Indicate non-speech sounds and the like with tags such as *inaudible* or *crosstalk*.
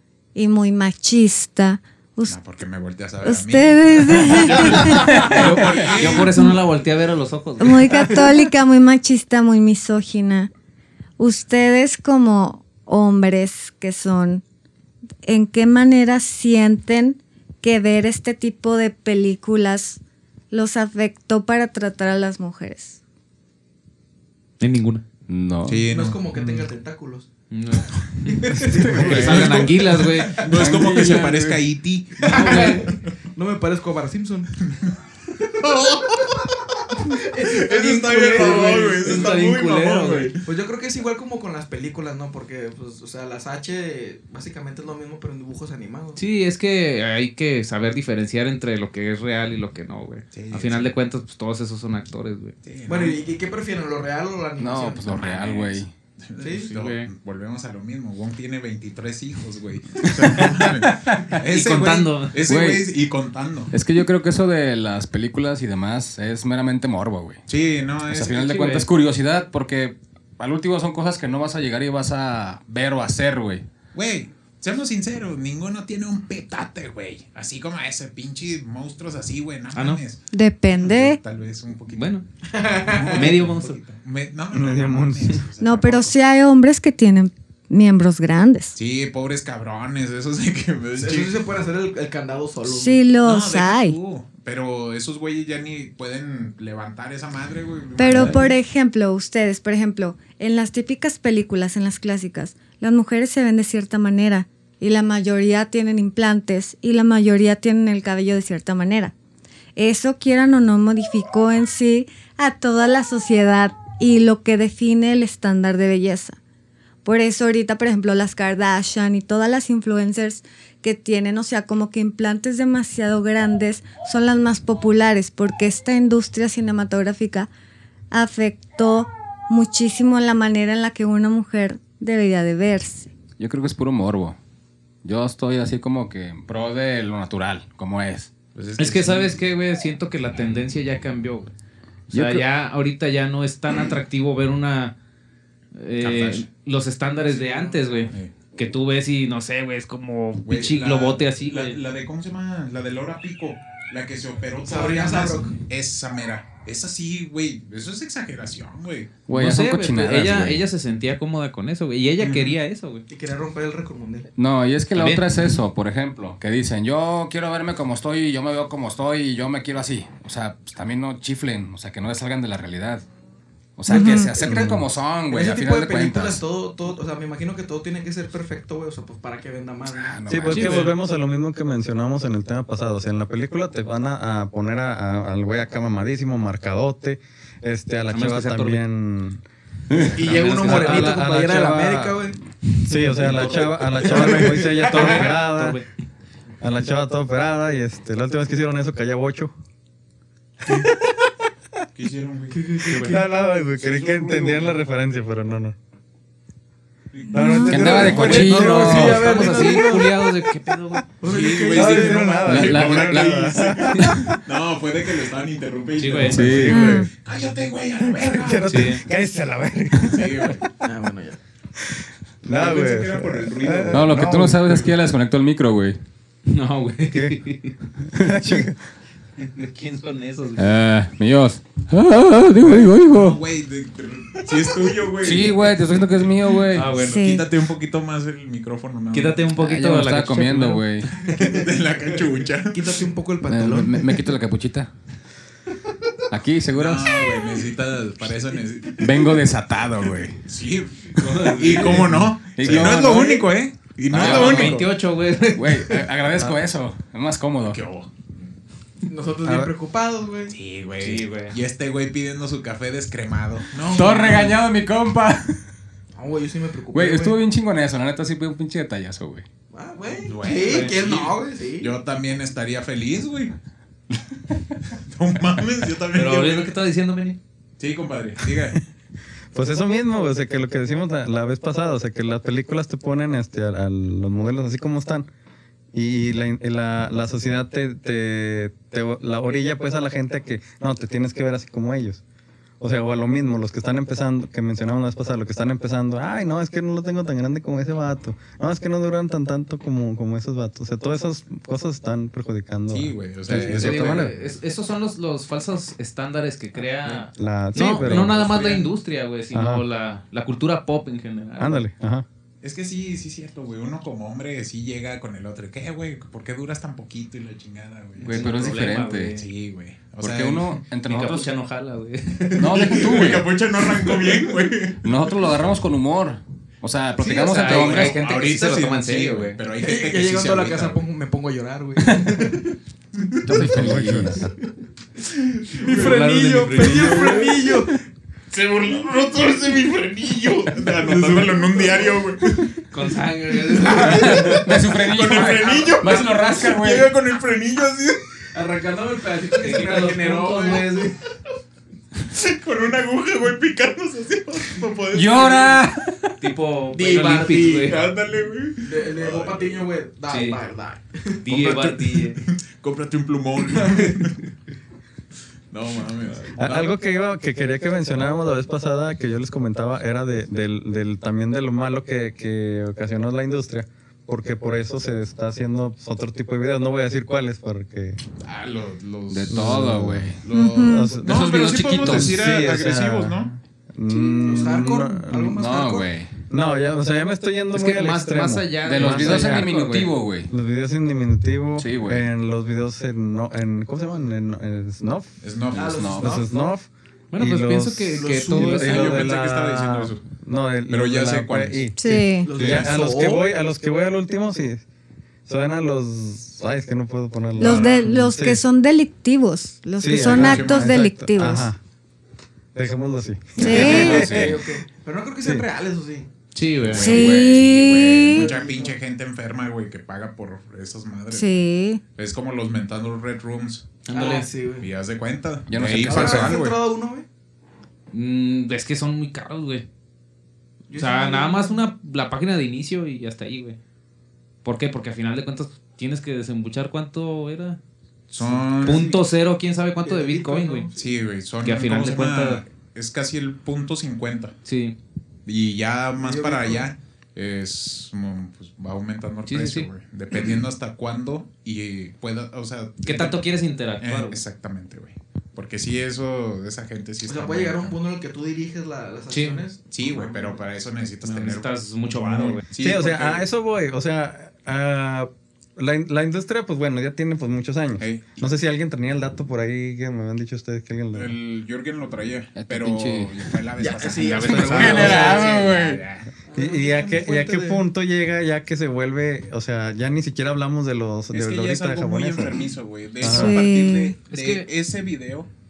y muy machista. Us- No, porque me volteas a ver *laughs* Pues, ustedes, Yo por, yo por eso no la volteé a ver a los ojos. güey. muy católica, muy machista, muy misógina. Ustedes como hombres que son, ¿en qué manera sienten que ver este tipo de películas los afectó para tratar a las mujeres? En ninguna. No. a mí. Sí, Mm. No es como que tenga tentáculos. No. Que salgan anguilas, güey. No es como que se Anguila, parezca a E E.T. güey. No, güey. No me parezco a *laughs* Bar Simpson. Eso está bien culero, mamón, güey. güey. Eso Eso está está bien muy culero, mamón, güey. güey. Pues yo creo que es igual como con las películas, ¿no? Porque, pues, o sea, las H básicamente es lo mismo, pero en dibujos animados. Sí, es que hay que saber diferenciar entre lo que es real y lo que no, güey. Sí, a final sí. de cuentas, pues todos esos son actores, güey. Sí, Bueno, no. ¿y qué, qué prefieren? ¿Lo real o la animación? No, pues lo real, güey. Sí, Sí, lo- güey. volvemos a lo mismo. Wong tiene 23 hijos, güey. O sea, Y contando. güey- ese Güey. güey es- y contando. Es que yo creo que eso de las películas y demás es meramente morbo, güey. Sí, no, O es. sea, al final de sí, cuentas güey. es curiosidad porque al último son cosas que no vas a llegar y vas a ver o hacer, güey. Güey, seamos sinceros, ninguno tiene un petate, güey. Así como ese pinche monstruos así, güey. No Ah, ¿no? mames. Depende. Tal vez un poquito. *laughs* Bueno, medio Un monstruo. poquito. Me- no, no, no, Medio no, monstruo. mames, o sea, No, pero tampoco. sí hay hombres que tienen miembros grandes. Sí, pobres cabrones, esos de que me Eso sí se puede hacer el, el candado solo. güey. Sí No, los deja hay. tú. Pero esos güeyes ya ni pueden levantar esa madre, güey. Pero Madre. por ejemplo, ustedes, por ejemplo, en las típicas películas, en las clásicas, las mujeres se ven de cierta manera y la mayoría tienen implantes y la mayoría tienen el cabello de cierta manera. Eso, quieran o no, modificó en sí a toda la sociedad y lo que define el estándar de belleza. Por eso ahorita, por ejemplo, las Kardashian y todas las influencers que tienen, o sea, como que implantes demasiado grandes son las más populares, porque esta industria cinematográfica afectó muchísimo la manera en la que una mujer debería de verse. Yo creo que es puro morbo. Yo estoy así como que en pro de lo natural, como es. Pues Es que, sí. ¿sabes qué, güey? Siento que la tendencia ya cambió, güey. O Yo sea, creo- ya ahorita ya no es tan atractivo ver una... eh, Kardashian. los estándares de antes, güey. Eh, Que tú ves y no sé, güey, es como un güey, pinche la- globote así, La, güey. la de, ¿cómo se llama? La de Laura Pico. La que se operó Sabrina todavía más. Sabrok. Esa mera. Esa sí, güey. Eso es exageración, güey. Güey, pues ya no sé, son güey, cochinadas, ella, güey. ella se sentía cómoda con eso, güey. Y ella Ujú. quería eso, güey. Y quería romper el récord mundial. No, y es que la También. otra es eso, por ejemplo, que dicen, yo quiero verme como estoy y yo me veo como estoy y yo me quiero así. O sea, pues, también no chiflen, o sea, que no les salgan de la realidad. O O sea, que se aceptan como son, güey. ese A tipo final de, de películas, cuentas. todo, todo, o sea, me imagino que todo tiene que ser perfecto, güey, o sea, pues para que venda más. ¿no? Ah, no Sí, pues manches. es que volvemos a lo mismo que mencionamos en el tema pasado. O sea, en la película te van a, a poner a- a- al güey acá mamadísimo, marcadote, este, a la A menos chava que sea Torbi. también. Y llega uno A la- a la- morenito a la con playera de la chava- América, güey. Sí, o sea, a la chava, a la chava, como dice ella, *laughs* toda operada. A la chava toda operada. Y este, la última vez que hicieron eso, callaba ocho. *laughs* ¿Qué hicieron, güey? No, no, güey, creí que entendían la referencia, pero no, no. No, no Que andaba de cochino. No, no, Pues sí, a ver, Estamos dinos, así, dinos. culiados de qué pedo, güey. Órale, ¿qué güey, hizo? sí, no, no, no, nada, la- güey, la- ahora la- sí. No, fue de que lo estaban interrumpiendo. Sí, güey. Sí, Ah. Cállate, güey, a la verga. Que no te- Sí. Cállese a la verga. Sí, güey. Ah, bueno, ya. No, Yo pensé güey. que era por el ruido, güey. No, lo que tú no güey. sabes es que ya le desconectó el micro, güey. No, güey. ¿Qué? ¿De *laughs* quién son esos, güey? Eh, míos. Ah, ah, digo, digo, No, digo. güey. de- de- Sí es tuyo, güey. Sí, güey, te estoy diciendo que es mío, güey. Ah, bueno. Sí. Quítate un poquito más el micrófono, me Quítate un Ah, poquito yo me lo de la estaba cachucha comiendo, primero. *laughs* güey. de la *laughs* cachucha. Quítate un poco el Me, pantalón. me- me quito la *laughs* capuchita. Aquí, seguro. No, güey, necesitas, para eso necesitas. Vengo desatado, güey. Sí. Y cómo no. Y Y cómo no es lo no. único, ¿eh? Y no Ah, es no, lo único. 28, güey. Güey, eh, agradezco eso. Es más cómodo. Qué bobo. Nosotros A bien ver. preocupados, güey. Sí, güey. Sí, güey. Y este güey pidiendo su café descremado. No, Todo güey. regañado, mi compa. No, güey, yo sí me preocupé. Güey, estuvo bien chingón eso. La neta sí fue un pinche detallazo, güey. Ah, güey. Güey, Sí, güey, ¿quién sí. no, güey? Sí. Yo también estaría feliz, güey. *laughs* No mames, yo también. Pero es lo que estaba diciendo, Benny. Sí, compadre, diga. Pues eso mismo, güey, o sea, que lo que decimos la, la vez pasada, o sea, que las películas te ponen este, a, a los modelos así como están. Y la, la- la sociedad te, te- te- la orilla pues a la gente a que no, te tienes que ver así como ellos. O sea, o a lo mismo, los que están empezando, que mencionamos la vez pasada, los que están empezando, ay, no, es que no lo tengo tan grande como ese vato. No, es que no duran tan tanto como, como esos vatos. O sea, todas esas cosas están perjudicando. Sí, a- güey. O sea, Sí, sí, es sí, Te digo, otra manera. manera. es- esos son los, los falsos estándares que crea. La, Ah, sí, no, pero... no nada más la industria, güey, Ajá. sino la, la cultura pop en general. Ándale, ajá. Es que sí, sí es cierto, güey. Uno como hombre sí llega con el otro. ¿Qué, güey? ¿Por qué duras tan poquito y la chingada, güey? Güey, Sí, pero es problema, diferente. güey. Sí, güey. O Porque sea, *laughs* uno, entre Mi nosotros. capucha no jala, güey. No, deja tú, Mi güey. *laughs* capucha no arrancó bien, güey. Nosotros lo agarramos con humor. O sea, platicamos o sea, entre hay- hombres. hay gente que Ahorita sí se lo sí, toma en sí, serio, güey. Pero *laughs* hay gente Ya que sí se llegando a la agüita, casa güey. pongo- me pongo a llorar, güey. Yo soy feliz. Mi frenillo, frenillo, pedí el frenillo. Se burló rotorse mi frenillo. Anotármelo en un diario, güey. Con *laughs* sangre. De su frenillo. Con el güey. frenillo. Vas y lo rasca, güey. Llega con el frenillo así, *laughs* Arrancándome el pedacito que se quita los puntos, güey. con una aguja, güey, picándose así. *laughs* No poder. ¡Llora! tipo Di Bueno Olympics, güey. Ándale, güey. Le le llegó Patiño, güey. Dale, Sí. dale, dale. Die, Cómprate- va, die. Cómprate un plumón. *laughs* no mames. A- Algo que iba, que quería que mencionáramos la vez pasada, que yo les comentaba, era de- del, del- también de lo malo que, que ocasionó la industria, porque por eso se está haciendo pues, otro tipo de videos. No voy a decir cuáles, porque... Ah, los. los De todo, güey. los- Mm. Ujú. los- No, pero Esos videos sí podemos chiquitos. decir a- Sí, o sea, agresivos, ¿no? mm, los hardcore, no, algo más No, hardcore. güey. No, ya, o sea, ya me estoy yendo Es muy que al más, extremo. más allá De los más videos en allá, diminutivo, güey. Los videos en diminutivo, Sí, güey. en los videos en, no- en- ¿Cómo se llaman? En, en snuff. Snuff. Ah, los No. no. Los snuff. Bueno, y pues los- pienso que, los que todo y lo- eso. y Ah, yo lo de pensé que estaba diciendo eso. No, el- Pero lo ya de sé la- cuáles. y- Sí. Los Sí, de a los Sol. que voy, a los que voy al último, sí. Suena a los. Ay, es que no puedo ponerlo. Los, de, los Sí. que son delictivos, los Sí, que son ajá, actos exacto. delictivos. Ajá. Dejémoslo así. Sí. Sí. Ok, ok. Pero no creo que sean Sí. reales, o sí. Sí, güey. Sí. güey. Mucha pinche gente enferma, güey, que paga por esas madres. Sí. Es como los mentando Red Rooms. Ándale. Ah, sí, güey. Y haz de cuenta. Ya no De sé ahí qué Ahora, pasó pasar, ¿Has algo, güey. entrado a uno, güey? Mm, es que son muy caros, güey. Yo O sí, sea, güey. nada más una, la página de inicio y hasta ahí, güey. ¿Por qué? Porque al final de cuentas tienes que desembuchar cuánto era. Son. Punto cero, quién sabe cuánto de El Bitcoin, Bitcoin, güey. ¿no? Sí, güey. Son. Que a final ¿cómo de se llama? cuenta- Es casi el punto 50. Sí. Y ya más Yo para creo- allá es mm, pues, va aumentando el Sí, sí, precio, sí. güey. Dependiendo hasta cuándo y pueda, o sea, ¿Qué tanto quieres Eh, interactuar? güey? exactamente, güey. Porque sí eso esa gente sí O está sea, puede muy llegar a un acá. punto en el que tú diriges la- las Sí. acciones. Sí, güey, pero para eso necesitas No, tener necesitas mucho varo, güey. Sí, o sea, a eso voy. O sea, a- la, in- la industria, pues bueno, ya tiene pues muchos años. Ey. No sé si alguien tenía el dato por ahí que me habían dicho ustedes que alguien lo... El Jürgen lo traía, Este pero pinche- fue la vez Ya, pasada. sí, ya la ves, pasada. güey. Generaba, güey. ¿Y, y a qué, y a Fuente qué de- punto llega ya que se vuelve, o sea, ya ni siquiera hablamos de los Es de que la ya es ahorita de algo muy japonesa? enfermizo, güey. De Ajá. hecho, a partir de, Es de que- ese video,